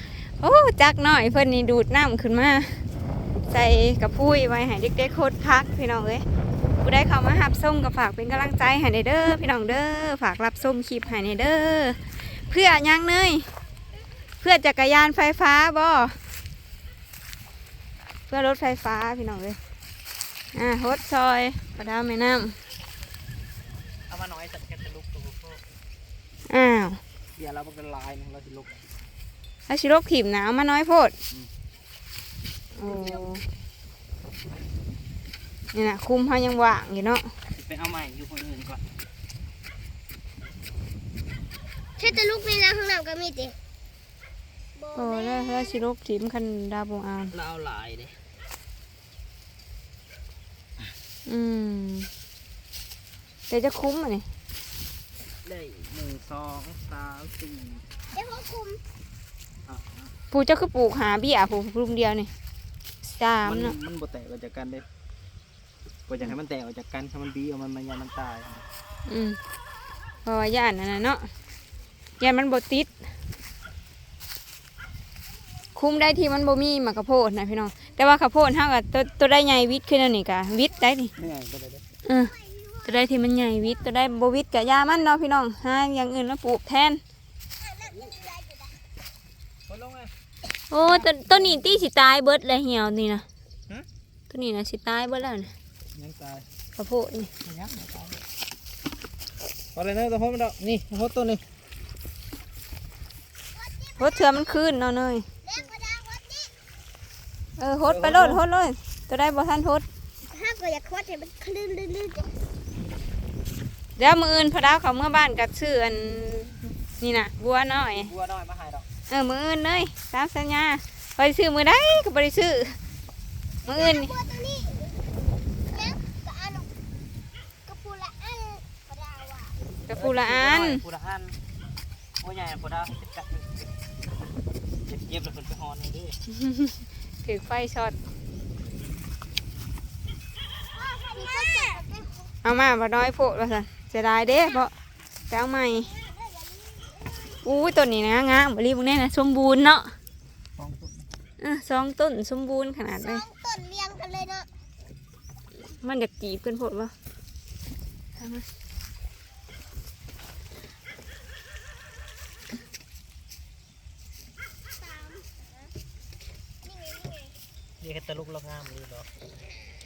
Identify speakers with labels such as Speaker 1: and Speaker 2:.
Speaker 1: โอ้จักหน่อยเพิ่อนนี่ดูดน้ำขึ้นมา ใส่กระพุ้ยไว้ให้เด็กๆโคตรพักพี่น้องเอ้ยผู้ได้เขามาหับส้มก็ฝากเป็นกำลังใจให้เด้อพี่น้องเด้อฝากรับส้มคลิปให้เด้อเพื่อยังเนยเพื่อจักรยานไฟฟ้าบ่เพื่อรถไฟฟ้าพี่น้องเอ้ยอ่าฮดซอยประดามแม่น้ำ
Speaker 2: เอามาน้อยสัตว์แกจะลุกตัวพวก
Speaker 1: อ้าว
Speaker 2: เดี๋ยวเราเป็นลายนึงเราจะลุก
Speaker 1: แล้วชิโรกถีบหนาวมาน้อยโพด
Speaker 2: อืม
Speaker 1: โอ้นี่นะคุมเขายังว่างอยู่เนาะ
Speaker 2: ไปเอาใหม่อยู่คนอื่นก่อน
Speaker 3: ถ้าจะลุกในร้านข้างหน้าก็มีติ
Speaker 1: โอ้แล้วแล้วชิโรกถีบคันดาบงอาม
Speaker 2: เราเอาลายเลย
Speaker 1: อืม เดี๋ยวจะคุ้มอะนี่
Speaker 2: ได้หนึ่งสองสามสี่
Speaker 3: เดี๋ยวเขาคุม
Speaker 2: อะ
Speaker 1: ผู้เจ้าคือปลูกหาเบี้ยผู้รุมเดียวนี่สาม
Speaker 2: มัน
Speaker 1: เนาะ
Speaker 2: มันบ่แตกออกจากกันเด้บ่อยากให้มันแตกออกจากกันถ้ามันบีเอามันมันยามันตาย
Speaker 1: อืมเพราะว่าย่านนั่นน่ะเนาะย่านมันบติด คุ้มได้ที่มันบ่มีหมากข้าวโพดนะพี่น้องแต่ว่าข้าวโพดเท่ากับตัวตัวได้ใหญ่วิทย์ขึ้นแล้วนี่กะวิทย์ได้นี่
Speaker 2: ไม่ไงบ่ได้เด้
Speaker 1: เออ ตัวได้ที่มันใหญ่วิทย์ตัวได้บวิทย์กับยามันเนาะพี่น้องหาอย่างอื่นมาปลูกแทน
Speaker 2: คนลงไง
Speaker 1: โอ้ตัวตัวนี้ตีสิตายเบิดเลยเหี่ยวนี่นะ
Speaker 2: ฮะ
Speaker 1: ตัวนี้นะสิตายเบิดแล้วนะ
Speaker 2: ยังตาย
Speaker 1: ข้าวโพดนี่
Speaker 2: ยังตายพอเลยเนอะตัวพดมันดอกนี่ตัวพดตัวหนึง
Speaker 1: รถเถื่อมันขึ้นเนาะเนย
Speaker 3: เด็กกระดาษวัดนี่
Speaker 1: เออโหดไปโลดโหดเลยตัวได้บ่ทันโหด
Speaker 3: ถ้าก็อยากควัดให้มันคลื่นลื่นๆจะ
Speaker 1: เดี๋ยวมืออื่นพอดาวเขาเมื่อบ้านกับชื่ออันนี่นะบัวน้อย
Speaker 2: บัวน้อยมาหายดอก
Speaker 1: เออมืออื่นเลยตามสัญญาไปซื้อมือได้ก็บ่ไปซื้อมืออื่นนี่
Speaker 3: บัวตัวนี้แล้วก็อันกระปุกละอันกระดาษว่ะ
Speaker 1: กับปูละอัน
Speaker 2: ปูละอันบัวใหญ่ปูดาวจะกัดเจ็บเย็บแล้วคนไปหอนนี่ดิ
Speaker 1: ถือไฟช็อต
Speaker 3: มีข้าวเจ็บเป็น
Speaker 1: เอามาบ่น้อยโพดว่าซั่น เสียดายเด้เพราะจะเอาใหม่อู้ยต้นนี้นะงามบ่รีบงแน่นะสมบูรณ์เนาะ
Speaker 2: สองตัว
Speaker 1: เออสองต้นสมบูรณ์ขนาด
Speaker 3: ส
Speaker 1: เล
Speaker 3: อยงต้นเรียงกันเลยเนาะ
Speaker 1: มันอยากจีบเพิ่นโพดว่าเอามา
Speaker 3: สามนี่ไงนี่ไง
Speaker 2: นี่แค่ตะลุกแล้วงามเลยดอก